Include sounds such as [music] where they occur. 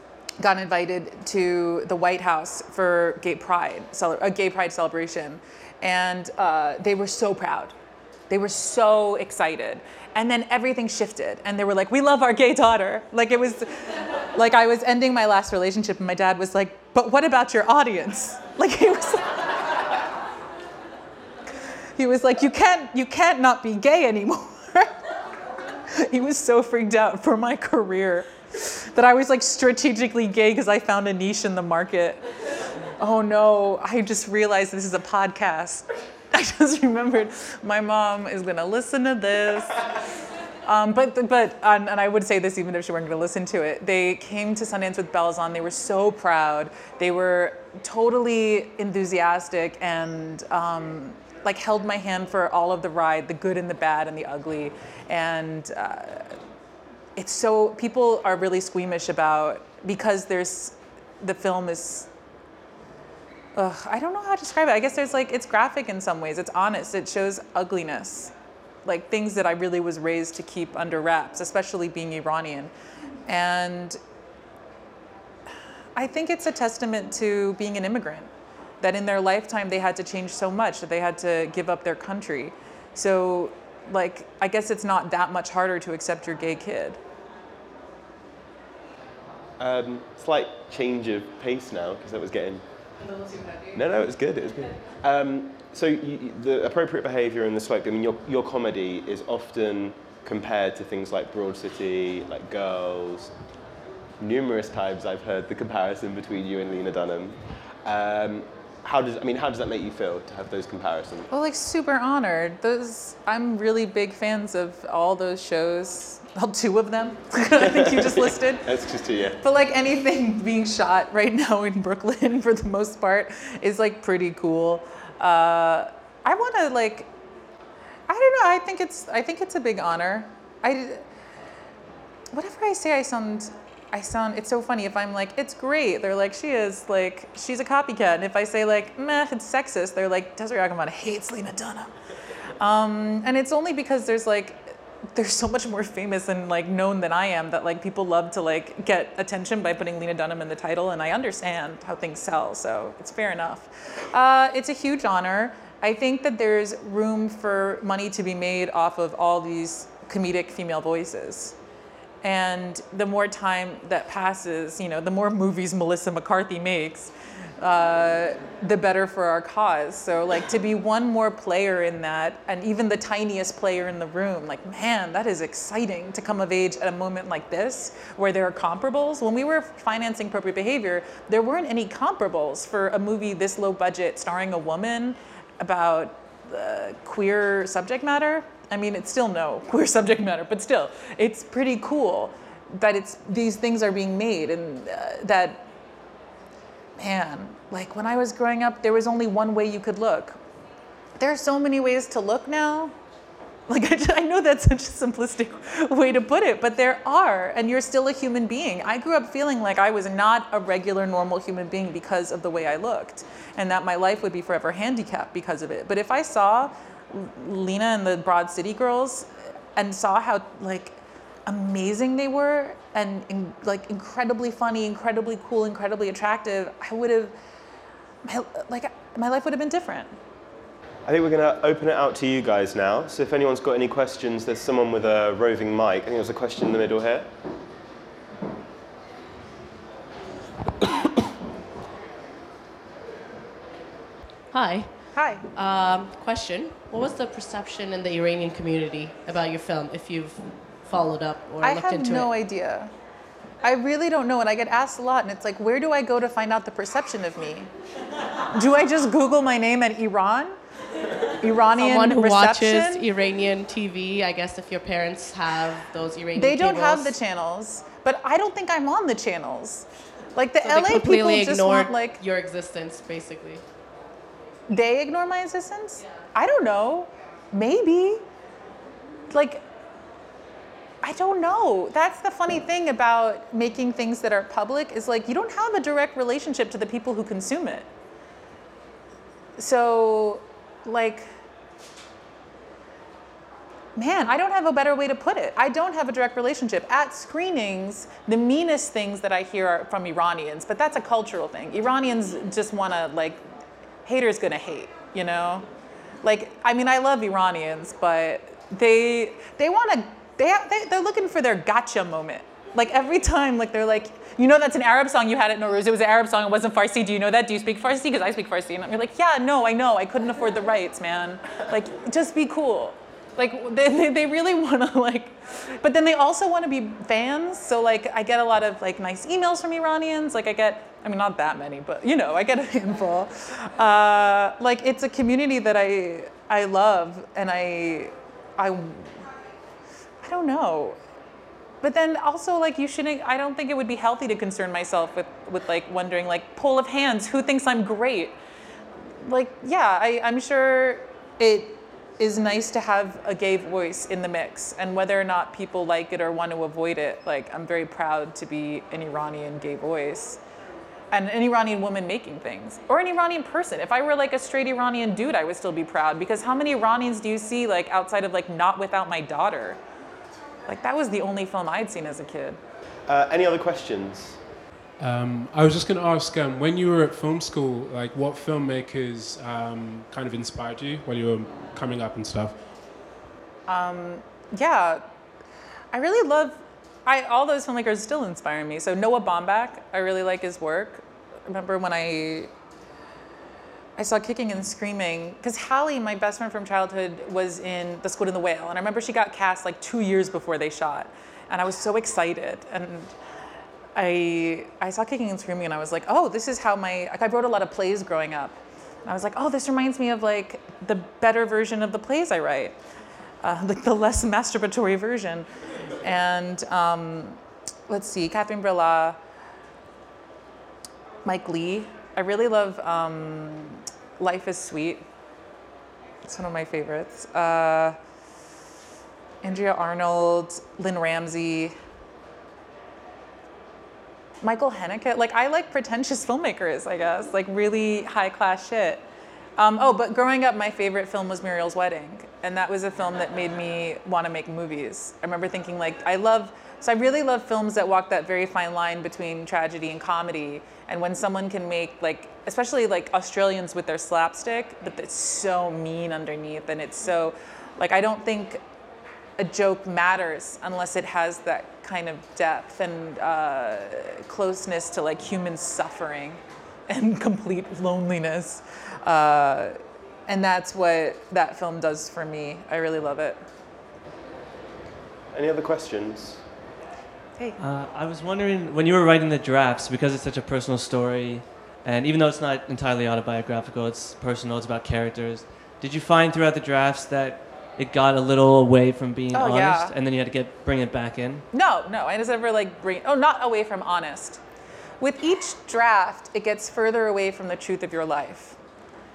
got invited to the White House for Gay Pride, a Gay Pride celebration, and uh, they were so proud. They were so excited, and then everything shifted, and they were like, "We love our gay daughter." Like it was, like I was ending my last relationship, and my dad was like, but what about your audience? [laughs] Like he was [laughs] He was like, you can't you can't not be gay anymore. [laughs] he was so freaked out for my career that I was like strategically gay because I found a niche in the market. Oh no, I just realized this is a podcast. I just remembered my mom is gonna listen to this. Um, but but and, and I would say this even if she weren't going to listen to it. They came to Sundance with bells on. They were so proud. They were totally enthusiastic and um, like held my hand for all of the ride, the good and the bad and the ugly. And uh, it's so people are really squeamish about because there's the film is. Ugh, I don't know how to describe it. I guess there's like it's graphic in some ways. It's honest. It shows ugliness like things that I really was raised to keep under wraps, especially being Iranian. And I think it's a testament to being an immigrant that in their lifetime they had to change so much that they had to give up their country. So, like, I guess it's not that much harder to accept your gay kid. Um, slight change of pace now because that was getting. No, no, it was good. It was good. Um, so you, the appropriate behaviour and the slope. I mean, your your comedy is often compared to things like Broad City, like Girls. Numerous times I've heard the comparison between you and Lena Dunham. Um, how does I mean how does that make you feel to have those comparisons? Well, like super honored. Those I'm really big fans of all those shows. Well, two of them. [laughs] I think you just listed. [laughs] That's just two, yeah. But like anything being shot right now in Brooklyn, [laughs] for the most part, is like pretty cool. Uh, I want to like, I don't know. I think it's I think it's a big honor. I whatever I say, I sound I sound, it's so funny. If I'm like, it's great, they're like, she is like, she's a copycat. And if I say like, meh, it's sexist, they're like, Desiree Akhavan hates Lena Dunham. Um, and it's only because there's like, there's so much more famous and like known than I am that like people love to like get attention by putting Lena Dunham in the title. And I understand how things sell, so it's fair enough. Uh, it's a huge honor. I think that there's room for money to be made off of all these comedic female voices. And the more time that passes, you know, the more movies Melissa McCarthy makes, uh, the better for our cause. So, like, to be one more player in that, and even the tiniest player in the room, like, man, that is exciting to come of age at a moment like this where there are comparables. When we were financing appropriate behavior, there weren't any comparables for a movie this low budget starring a woman about uh, queer subject matter. I mean, it's still no [laughs] queer subject matter, but still, it's pretty cool that it's these things are being made and uh, that man, like when I was growing up, there was only one way you could look. There are so many ways to look now. [laughs] Like, I, just, I know that's such a simplistic [laughs] way to put it, but there are, and you're still a human being. I grew up feeling like I was not a regular, normal human being because of the way I looked, and that my life would be forever handicapped because of it. But if I saw Lena and the Broad City Girls and saw how, like, amazing they were and in, like incredibly funny, incredibly cool, incredibly attractive, I would have, my, like, my life would have been different. I think we're going to open it out to you guys now. So if anyone's got any questions, there's someone with a roving mic. I think there's a question in the middle here. Hi. Hi. Um, question: What was the perception in the Iranian community about your film? If you've followed up or I looked into it? I have no idea. I really don't know, and I get asked a lot, and it's like, where do I go to find out the perception of me? do I just Google my name at Iran? Iranian Someone who reception? watches Iranian TV, I guess if your parents have those Iranian They don't have the channels, but I don't think I'm on the channels. Like the so LA they completely people just want like your existence, basically. they ignore my existence. I don't know. Maybe. Like I don't know. That's the funny thing about making things that are public is like you don't have a direct relationship to the people who consume it. So like man, I don't have a better way to put it. I don't have a direct relationship. At screenings, the meanest things that I hear are from Iranians, but that's a cultural thing. Iranians just want to like haters gonna hate, you know? Like I mean, I love Iranians, but they they want to they, they they're looking for their gotcha moment. Like every time, like they're like, you know, that's an Arab song you had at Nowruz. It was an Arab song. It wasn't Farsi. Do you know that? Do you speak Farsi? Because I speak Farsi. And you're like, yeah, no, I know. I couldn't afford the rights, man. Like, just be cool. Like they, they, really want to like, but then they also want to be fans. So like I get a lot of like nice emails from Iranians. Like I get, I mean not that many, but you know I get a handful. Uh, like it's a community that I I love and I I I don't know. But then also like you shouldn't I don't think it would be healthy to concern myself with with like wondering like poll of hands who thinks I'm great. Like yeah, I, I'm sure it is nice to have a gay voice in the mix and whether or not people like it or want to avoid it like i'm very proud to be an iranian gay voice and an iranian woman making things or an iranian person if i were like a straight iranian dude i would still be proud because how many iranians do you see like outside of like not without my daughter like that was the only film i'd seen as a kid Uh, any other questions? Um, I was just going to ask, um, when you were at film school, like what filmmakers um, kind of inspired you while you were coming up and stuff? yeah, I really love. I all those filmmakers still inspire me. So Noah Baumbach, I really like his work. I remember when I I saw Kicking and Screaming because Halley, my best friend from childhood, was in The Squid and the Whale, and I remember she got cast like two years before they shot, and I was so excited and. I, I saw Kicking and Screaming and I was like, oh, this is how my, like I wrote a lot of plays growing up. And I was like, oh, this reminds me of like the better version of the plays I write uh, [laughs] like the less masturbatory version. And um, let's see, Catherine Breillat, Mike Leigh. I really love um, Life is Sweet. It's one of my favorites. Uh, Andrea Arnold, Lynne Ramsay, Michael Haneke. Like I like pretentious filmmakers, I guess, like really high class shit. Um, oh, but growing up, my favorite film was Muriel's Wedding, and that was a film that made me want to make movies. I remember thinking like I love, so I really love films that walk that very fine line between tragedy and comedy. And when someone can make like, especially like Australians with their slapstick, but it's so mean underneath, and it's so, like I don't think a joke matters unless it has that kind of depth and uh, closeness to like human suffering [laughs] and complete loneliness. Uh, and that's what that film does for me. I really love it. Any other questions? Hey. Uh, I was wondering when you were writing the drafts, because it's such a personal story, and even though it's not entirely autobiographical, it's personal, it's about characters. Did you find throughout the drafts that it got a little away from being Oh, honest, yeah. and then you had to get bring it back in? No, no, I just never like bring. Oh, not away from honest. With each draft, it gets further away from the truth of your life,